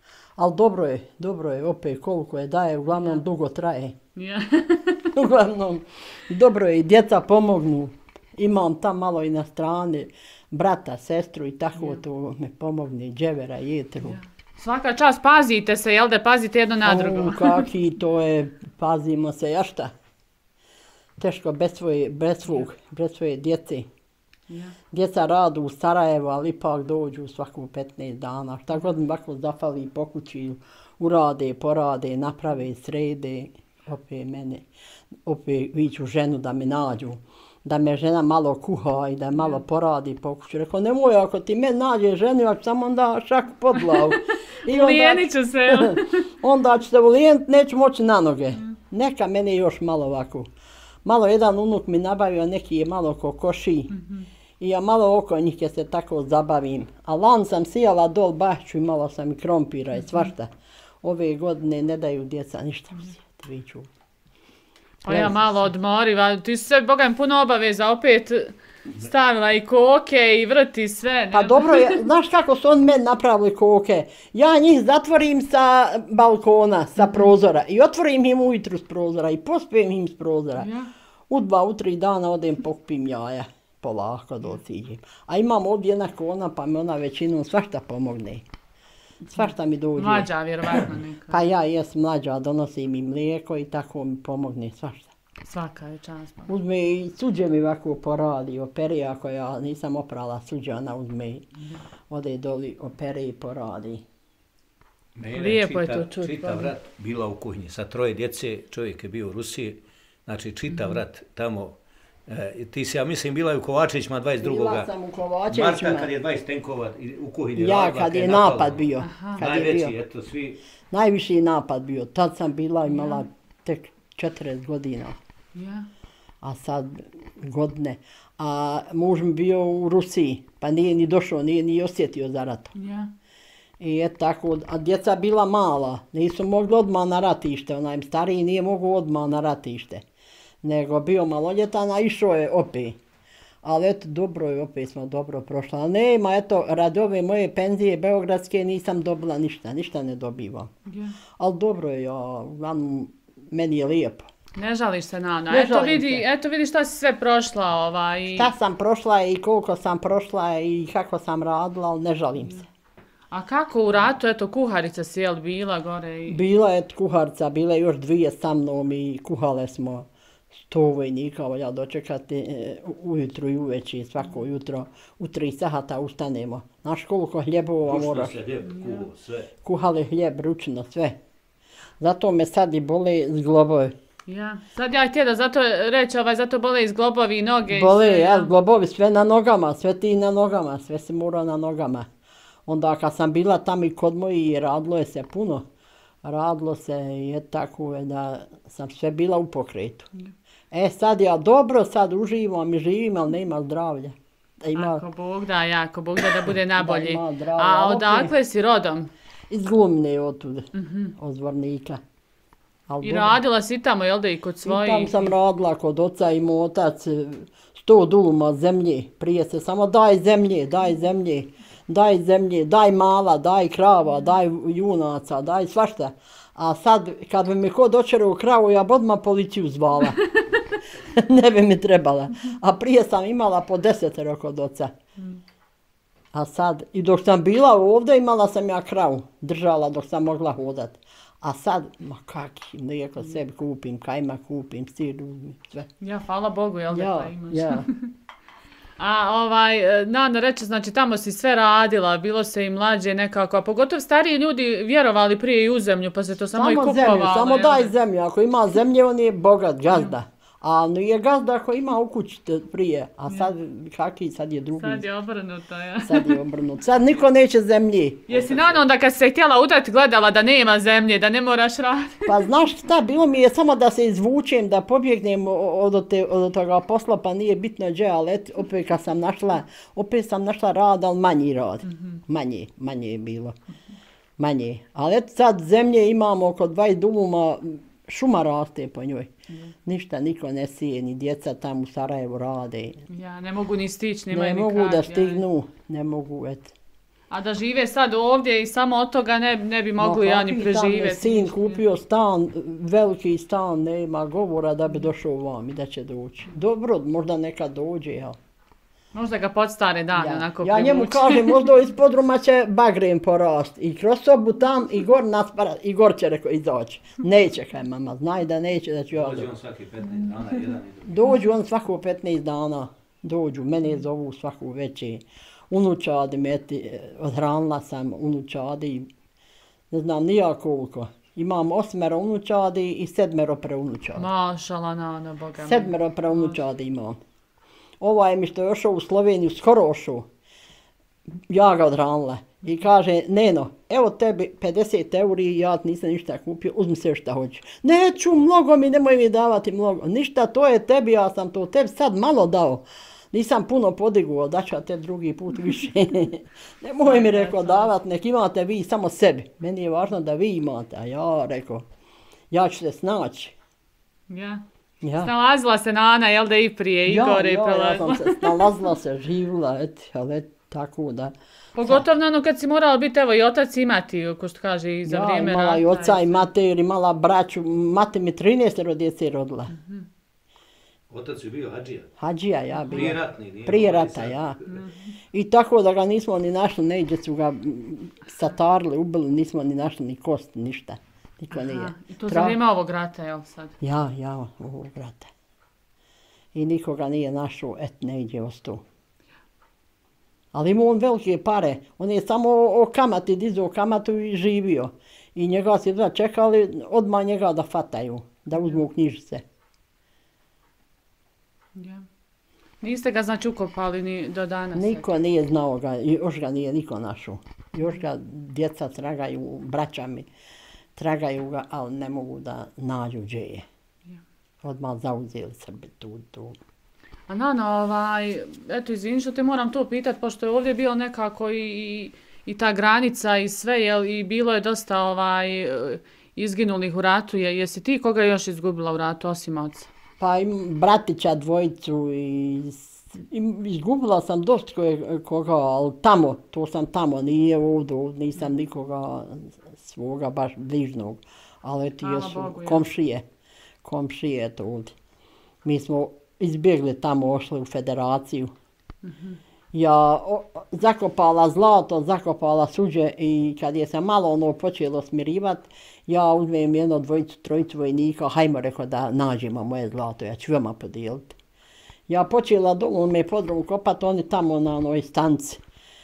Ali dobro je, dobro je, opet koliko je daje, uglavnom dugo traje. Ja. Uglavnom, dobro je, i djeca pomognu. Imam tam malo i na strani brata, sestru i tako to me pomogne, dževera, jetru. Svaka čast, pazite se, jel da pazite jedno na drugo. U, kaki, to je, pazimo se, ja šta? Teško bez svoje, bez svog, bez svoje djece. Ja. Djeca radu u Sarajevo, ali ipak dođu svaku 15 dana. Šta god mi ovako zafali po kući, urade, porade, naprave, srede, opet mene, opet viću ženu da me nađu da me žena malo kuha i da malo poradi po kući. Rekao, nemoj, ako ti me nađe ženu, ja ću samo onda šak pod glavu. I Ulijenit ću se. onda ću se ulijenit, neću moći na noge. Neka mene još malo ovako. Malo jedan unuk mi nabavio, neki je malo kokoši. I ja malo oko njih ja se tako zabavim. A lan sam sijala dol bašću i malo sam i krompira i svašta. Ove godine ne daju djeca ništa usijeti, viću. Pa ja malo odmoriva, ti si sve, boga puno obaveza, opet stavila i koke i vrti sve. Ne? Pa dobro, je, znaš kako su oni meni napravili koke? Ja njih zatvorim sa balkona, sa prozora i otvorim im ujutru s prozora i pospijem im s prozora. Ja. U dva, u tri dana odem pokupim jaja, polako dociđem. A imam ovdje jedna kona pa mi ona većinom svašta pomogne. Svašta mi dođe. Mlađa, vjerovatno neka. Pa ja jes mlađa, donosim im mlijeko i tako mi pomogne svašta. Svaka je čast. pa. Uzme i suđe mi ovako poradi, operi ako ja nisam oprala suđe, ona uzme i ode doli, operi i poradi. Mene Lijepo je čita- to čut, Čitav pa. rat bila u kuhinji sa troje djece, čovjek je bio u Rusiji, znači Mhm. čitav rat tamo. E, ti si, ja mislim, bila je u Kovačevićima 22. Bila sam u Kovačevićima. Marta kad je 20 tenkova u kuhinji Ja, kad je napad bio. Kad je Najveći, bio. eto, svi, Najviši napad bio. Tad sam bila imala tek 40 godina, Ja. a sad godine. A muž mi bio u Rusiji, pa nije ni došao, nije ni osjetio za rat. Ja. I je tako, a djeca bila mala, nisu mogli odmah na ratište, onaj stariji nije mogu odmah na ratište. Nego bio maloljetan, a išao je opet. Ali eto, dobro je, opet smo dobro prošli. Ali nema, eto, radi ove moje penzije beogradske nisam dobila ništa, ništa ne dobivam. ja. Ali dobro je, ja, meni je lijepo. Ne žališ se, Nana. Ne eto, vidi, se. eto vidi šta si sve prošla. Ovaj. Šta sam prošla i koliko sam prošla i kako sam radila, ali ne žalim se. A kako u ratu, eto, kuharica si jel bila gore i... Bila je kuharca, bile još dvije sa mnom i kuhale smo sto vojnika, valja dočekati e, ujutru i uveći, svako jutro u tri sahata ustanemo. Znaš koliko hljebova moraš, se lijep kuo, sve. kuhale hljeb ručno, sve. Zato me sad i bole zglobove. Ja. Sad ja htjela zato reći, ovaj, zato bole iz globovi i noge. i Bole, sve, ja, zglobovi sve na nogama, sve ti na nogama, sve se mora na nogama. Onda kad sam bila tamo i kod moji, radilo je se puno. Radilo se i je tako da sam sve bila u pokretu. E sad ja dobro, sad uživam i živim, ali nema zdravlja. Da ima Ako Bog da, ja, ako Bog da, da bude nabolji. ima zdravlja, A odakle si rodom? iz glumne otud, od zvornika. Al I dobro. radila si tamo, jel da, i kod I svojih? tam sam radila kod oca i moj otac, e, sto duluma zemlje. Prije se samo daj zemlje, daj zemlje, daj zemlje, daj mala, daj krava, daj junaca, daj svašta. A sad, kad bi mi ko dočerao kravu, ja bi odmah policiju zvala. ne bi mi trebala. A prije sam imala po desetero kod oca. A sad, i dok sam bila ovdje, imala sam ja kravu. Držala dok sam mogla hodat. A sad, ma kaki, mlijeko sebi kupim, kajma kupim, sir, sve. Ja, hvala Bogu, jel da, Ja, pa imaš. ja. A ovaj, e, Nana reče, znači tamo si sve radila, bilo se i mlađe nekako, a pogotovo stariji ljudi vjerovali prije i u zemlju, pa se to samo, i Samo kupovalo. zemlju, samo jel daj da? zemlju. Ako ima zemlje, on je bogat, gazda. A nije gazda ako ima u kući prije. A sad, kaki, sad je drugi. Sad je obrnuto, ja. Sad je obrnut. Sad niko neće zemlje. Jesi Nana onda kad se htjela udati gledala da nema zemlje, da ne moraš raditi? Pa znaš šta, bilo mi je samo da se izvučem, da pobjegnem od, te, od toga posla, pa nije bitno gdje, ali et, opet kad sam našla, opet sam našla rad, ali manji rad. Manje, manje je bilo. Manje. Ali eto sad zemlje imamo oko 20 duluma, šuma raste po njoj. Ništa niko ne sije, ni djeca tamo u Sarajevu rade. Ja, ne mogu ni stići, Ne nemaju ni mogu kad, da ja. stignu, ne mogu, eto. A da žive sad ovdje i samo od toga ne, ne bi mogli Ma ja ni tam preživjeti. Sin kupio stan, veliki stan, nema govora da bi došao vam i da će doći. Dobro, možda nekad dođe, ja. Možda ga podstare dane, Ja, onako ja njemu kažem, možda iz podruma će bagren porast. I kroz sobu tam, i gor naspara, i gor će reko izaći. Neće, kaj mama, znaj da neće, da ću ja Dođe doći. on svaki 15 dana, jedan i drugi. Dođu on svako 15 dana. Dođu, mene zovu svaku veće. Unučadi meti, odhranila sam unučadi, ne znam nija koliko. Imam osmero unučadi i sedmero preunučadi. Mašala, nana, boga mi. Sedmero preunučadi imam. Ovaj mi što je ošao u Sloveniju, skoro ošao, ja ga odranila. I kaže, Neno, evo tebi 50 euri, ja nisam ništa kupio, uzmi sve šta hoćeš. Neću, mnogo mi, nemoj mi davati mnogo. Ništa, to je tebi, ja sam to tebi sad malo dao. Nisam puno podiguo, da ću te drugi put više. nemoj mi rekao davat, nek imate vi samo sebi. Meni je važno da vi imate, a ja rekao, ja ću se snaći. Ja. Ja. Snalazila se Nana, jel da i prije, Igore i ja, ja, ja prolazila. sam se snalazila se, živila, eti, ali eti, tako da. Pogotovo ono kad si morala biti, evo i otac imati, ko što kaže, i za ja, vrijeme imala rata. i oca i sve. mater, imala braću, mate mi 13 djece rodila. Mhm. Otac je bio hađija. Hađija ja bila. Prije ratni, nije Prije rata, sad. ja. I tako da ga nismo ni našli, neđe su ga mm, satarili, ubili, nismo ni našli ni kost, ništa. Niko nije. Aha, I to za Tra- vrijeme ovog rata, jel sad? Ja, ja, ovog brata. I nikoga nije našao, et neđe ostao. Ali imao on velike pare. On je samo o, kamati dizao kamatu i živio. I njega se da čekali odmah njega da fataju, da uzmu knjižice. Ja. Niste ga znači ukopali ni do danas? Niko nije znao ga, još ga nije niko našao. Još ga djeca tragaju, braća mi tragaju ga, ali ne mogu da nađu gdje je. Odmah zauzeli Srbi tu, tu. A Nana, ovaj, eto izvini što te moram to pitat, pošto je ovdje bilo nekako i, i, i ta granica i sve, jel, i bilo je dosta ovaj, izginulih u ratu. Je, jesi ti koga još izgubila u ratu, osim oca? Pa im bratića dvojicu i, i izgubila sam dosta koga, ali tamo, to sam tamo, nije ovdje, ovdje nisam nikoga svoga baš bližnog. Ali ti Hvala jesu Bogu, ja. komšije, komšije to ovdje. Mi smo izbjegli tamo, ošli u federaciju. Ja o, zakopala zlato, zakopala suđe i kad je se malo ono počelo smirivat, ja uzmem jedno dvojicu, trojicu vojnika, hajmo rekao da nađemo moje zlato, ja ću vama podijeliti. Ja počela dolu, on me je podrum kopat, oni tamo na onoj stanci.